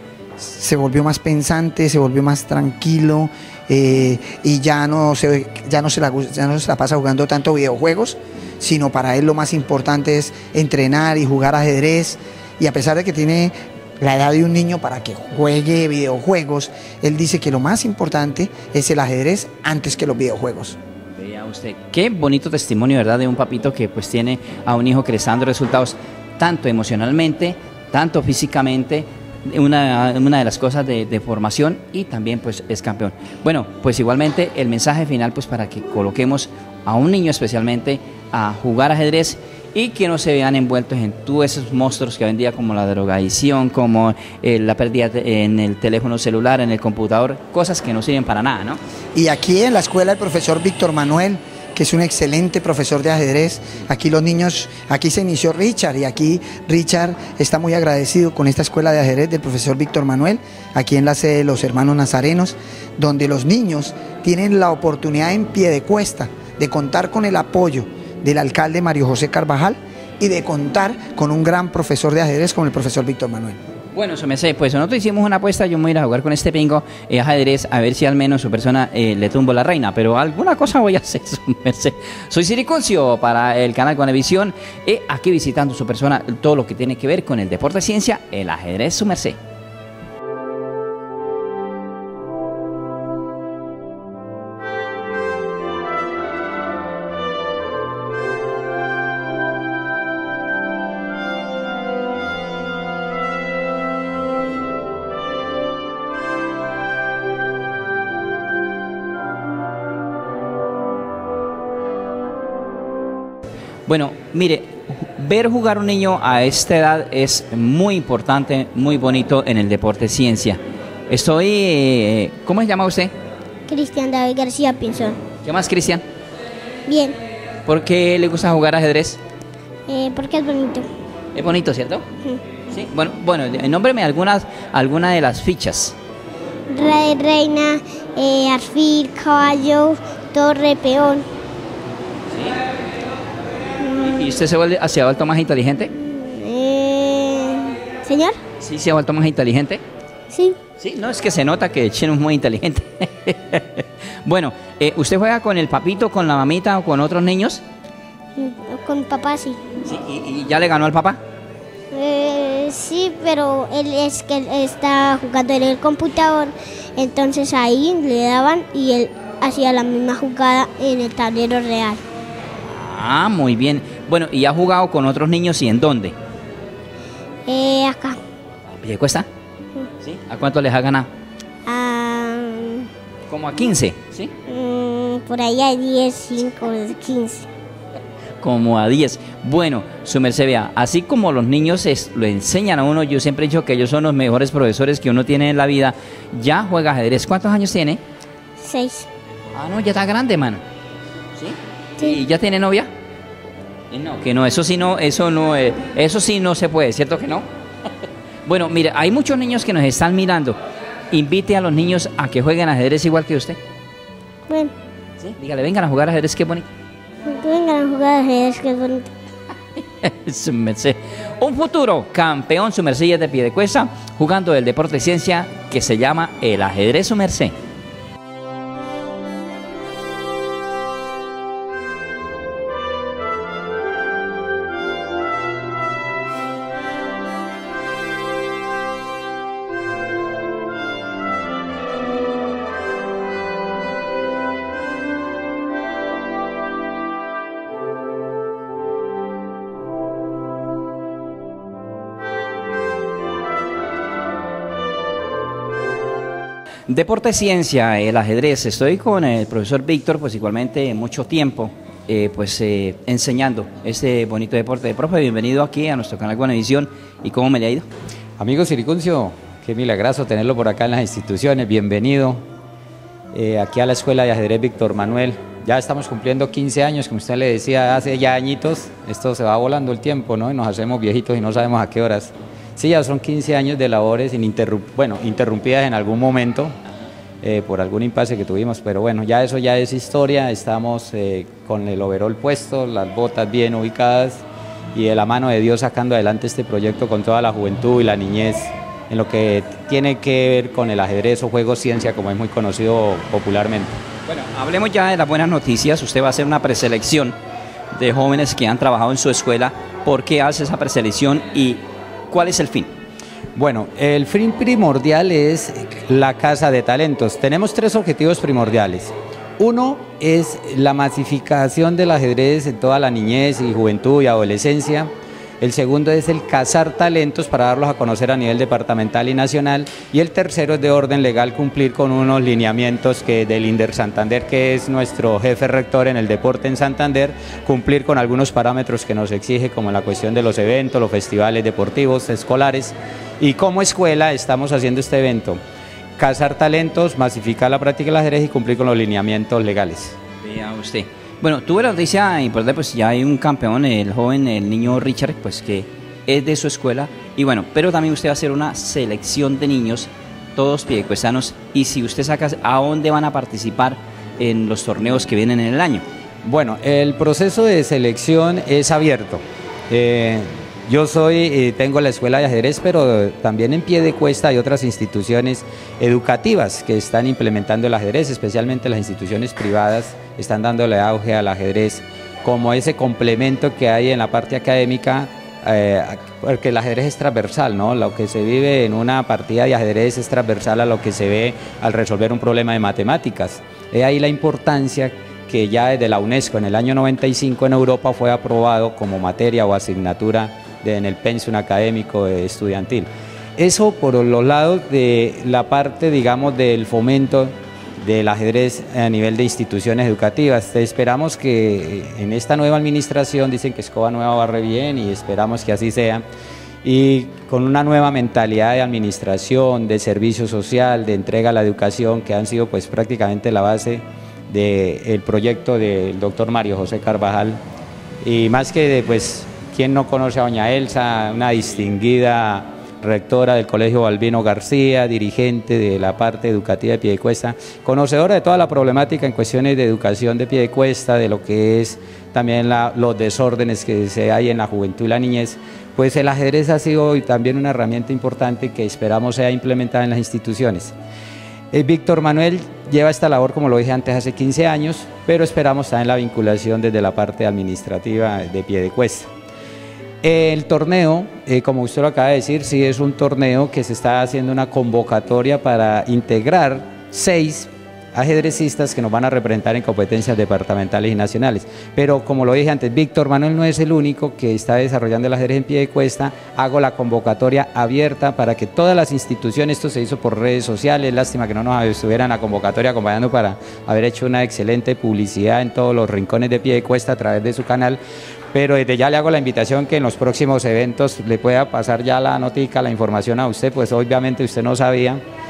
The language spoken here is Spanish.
Se volvió más pensante, se volvió más tranquilo eh, y ya no, se, ya, no se la, ya no se la pasa jugando tanto videojuegos, sino para él lo más importante es entrenar y jugar ajedrez. Y a pesar de que tiene la edad de un niño para que juegue videojuegos, él dice que lo más importante es el ajedrez antes que los videojuegos. Vea usted, qué bonito testimonio, ¿verdad? De un papito que pues tiene a un hijo que le está dando resultados tanto emocionalmente, tanto físicamente, una, una de las cosas de, de formación y también pues es campeón. Bueno, pues igualmente el mensaje final pues para que coloquemos a un niño especialmente a jugar ajedrez y que no se vean envueltos en todos esos monstruos que hoy día como la drogadicción, como eh, la pérdida en el teléfono celular, en el computador, cosas que no sirven para nada, ¿no? Y aquí en la escuela el profesor Víctor Manuel, que es un excelente profesor de ajedrez, aquí los niños, aquí se inició Richard y aquí Richard está muy agradecido con esta escuela de ajedrez del profesor Víctor Manuel, aquí en la sede de los hermanos nazarenos, donde los niños tienen la oportunidad en pie de cuesta de contar con el apoyo del alcalde Mario José Carvajal y de contar con un gran profesor de ajedrez como el profesor Víctor Manuel. Bueno, su merced, pues nosotros hicimos una apuesta, yo me voy a ir a jugar con este pingo eh, ajedrez a ver si al menos su persona eh, le tumbo la reina, pero alguna cosa voy a hacer, su merced. Soy Siriconcio para el canal Conevisión, y aquí visitando su persona todo lo que tiene que ver con el deporte ciencia, el ajedrez, su Bueno, mire, ver jugar un niño a esta edad es muy importante, muy bonito en el deporte ciencia. Estoy, eh, ¿cómo se llama usted? Cristian David García Pinzón. ¿Qué más, Cristian? Bien, ¿Por qué le gusta jugar ajedrez? eh, porque es bonito. Es bonito, ¿cierto? Sí. Bueno, bueno, nómbreme algunas, alguna de las fichas. Rey, reina, eh, alfil, caballo, torre, peón. ¿Y usted se, vuelve, se ha vuelto más inteligente? Eh, ¿Señor? Sí, se ha vuelto más inteligente. Sí. Sí, no, es que se nota que Chino es muy inteligente. bueno, eh, ¿usted juega con el papito, con la mamita o con otros niños? Con papá sí. Sí, y, y ya le ganó al papá. Eh, sí, pero él es que él está jugando en el computador, entonces ahí le daban y él hacía la misma jugada en el tablero real. Ah, muy bien. Bueno, ¿y ha jugado con otros niños y en dónde? Eh, acá. ¿A pie de cuesta? ¿Sí? ¿A cuánto les ha ganado? Ah, Como a 15, ¿sí? mm, por ahí hay 10, 5, 15. Como a 10. Bueno, su merced vea, así como los niños es- lo enseñan a uno, yo siempre he dicho que ellos son los mejores profesores que uno tiene en la vida, ya juega ajedrez. ¿Cuántos años tiene? 6. Ah, no, ya está grande, mano. ¿Sí? Sí. ¿Y ya tiene novia? Eh, No, que no, eso sí no, eso no, eh, eso sí no se puede, ¿cierto que no? bueno, mire, hay muchos niños que nos están mirando. Invite a los niños a que jueguen ajedrez igual que usted. Bueno, ¿Sí? Dígale, vengan a jugar ajedrez, qué bonito. vengan a jugar ajedrez, es bonito. Un futuro campeón su merced es de pie de cuesta jugando el deporte ciencia que se llama el ajedrez su merced. Deporte ciencia, el ajedrez. Estoy con el profesor Víctor, pues igualmente mucho tiempo, eh, pues eh, enseñando este bonito deporte. Profe, bienvenido aquí a nuestro canal Buenavisión. ¿Y cómo me le ha ido? Amigo Siricuncio, qué milagroso tenerlo por acá en las instituciones. Bienvenido eh, aquí a la Escuela de Ajedrez Víctor Manuel. Ya estamos cumpliendo 15 años, como usted le decía, hace ya añitos. Esto se va volando el tiempo, ¿no? Y nos hacemos viejitos y no sabemos a qué horas. Sí, ya son 15 años de labores ininterrum- bueno, interrumpidas en algún momento eh, por algún impasse que tuvimos, pero bueno, ya eso ya es historia. Estamos eh, con el overol puesto, las botas bien ubicadas y de la mano de Dios sacando adelante este proyecto con toda la juventud y la niñez en lo que tiene que ver con el ajedrez o juego ciencia, como es muy conocido popularmente. Bueno, hablemos ya de las buenas noticias. Usted va a hacer una preselección de jóvenes que han trabajado en su escuela. ¿Por qué hace esa preselección y cuál es el fin? Bueno, el fin primordial es la casa de talentos. Tenemos tres objetivos primordiales. Uno es la masificación del ajedrez en toda la niñez y juventud y adolescencia. El segundo es el cazar talentos para darlos a conocer a nivel departamental y nacional. Y el tercero es de orden legal cumplir con unos lineamientos que del INDER Santander, que es nuestro jefe rector en el deporte en Santander, cumplir con algunos parámetros que nos exige, como la cuestión de los eventos, los festivales deportivos escolares. Y como escuela estamos haciendo este evento. Cazar talentos, masificar la práctica del ajedrez y cumplir con los lineamientos legales. Vea usted. Bueno, tuve la noticia importante, pues ya hay un campeón, el joven, el niño Richard, pues que es de su escuela. Y bueno, pero también usted va a hacer una selección de niños, todos piedecuestanos, y si usted saca a dónde van a participar en los torneos que vienen en el año. Bueno, el proceso de selección es abierto. Eh, yo soy, eh, tengo la escuela de ajedrez, pero también en pie de cuesta hay otras instituciones educativas que están implementando el ajedrez, especialmente las instituciones privadas están dándole auge al ajedrez como ese complemento que hay en la parte académica, eh, porque el ajedrez es transversal, ¿no? Lo que se vive en una partida de ajedrez es transversal a lo que se ve al resolver un problema de matemáticas. Es ahí la importancia que ya desde la UNESCO en el año 95 en Europa fue aprobado como materia o asignatura de- en el pensum académico eh, estudiantil. Eso por los lados de la parte, digamos, del fomento del ajedrez a nivel de instituciones educativas. Esperamos que en esta nueva administración, dicen que Escoba Nueva barre bien y esperamos que así sea, y con una nueva mentalidad de administración, de servicio social, de entrega a la educación, que han sido pues prácticamente la base del proyecto del doctor Mario José Carvajal. Y más que de, pues, quien no conoce a doña Elsa, una distinguida rectora del Colegio Balbino García, dirigente de la parte educativa de Piedecuesta, conocedora de toda la problemática en cuestiones de educación de Piedecuesta, de lo que es también los desórdenes que se hay en la juventud y la niñez, pues el ajedrez ha sido también una herramienta importante que esperamos sea implementada en las instituciones. Eh, Víctor Manuel lleva esta labor, como lo dije antes, hace 15 años, pero esperamos también la vinculación desde la parte administrativa de Piedecuesta. El torneo, eh, como usted lo acaba de decir, sí es un torneo que se está haciendo una convocatoria para integrar seis ajedrecistas que nos van a representar en competencias departamentales y nacionales. Pero como lo dije antes, Víctor Manuel no es el único que está desarrollando el ajedrez en pie de cuesta. Hago la convocatoria abierta para que todas las instituciones, esto se hizo por redes sociales, lástima que no nos estuvieran la convocatoria acompañando para haber hecho una excelente publicidad en todos los rincones de pie de cuesta a través de su canal, pero desde ya le hago la invitación que en los próximos eventos le pueda pasar ya la notica, la información a usted, pues obviamente usted no sabía.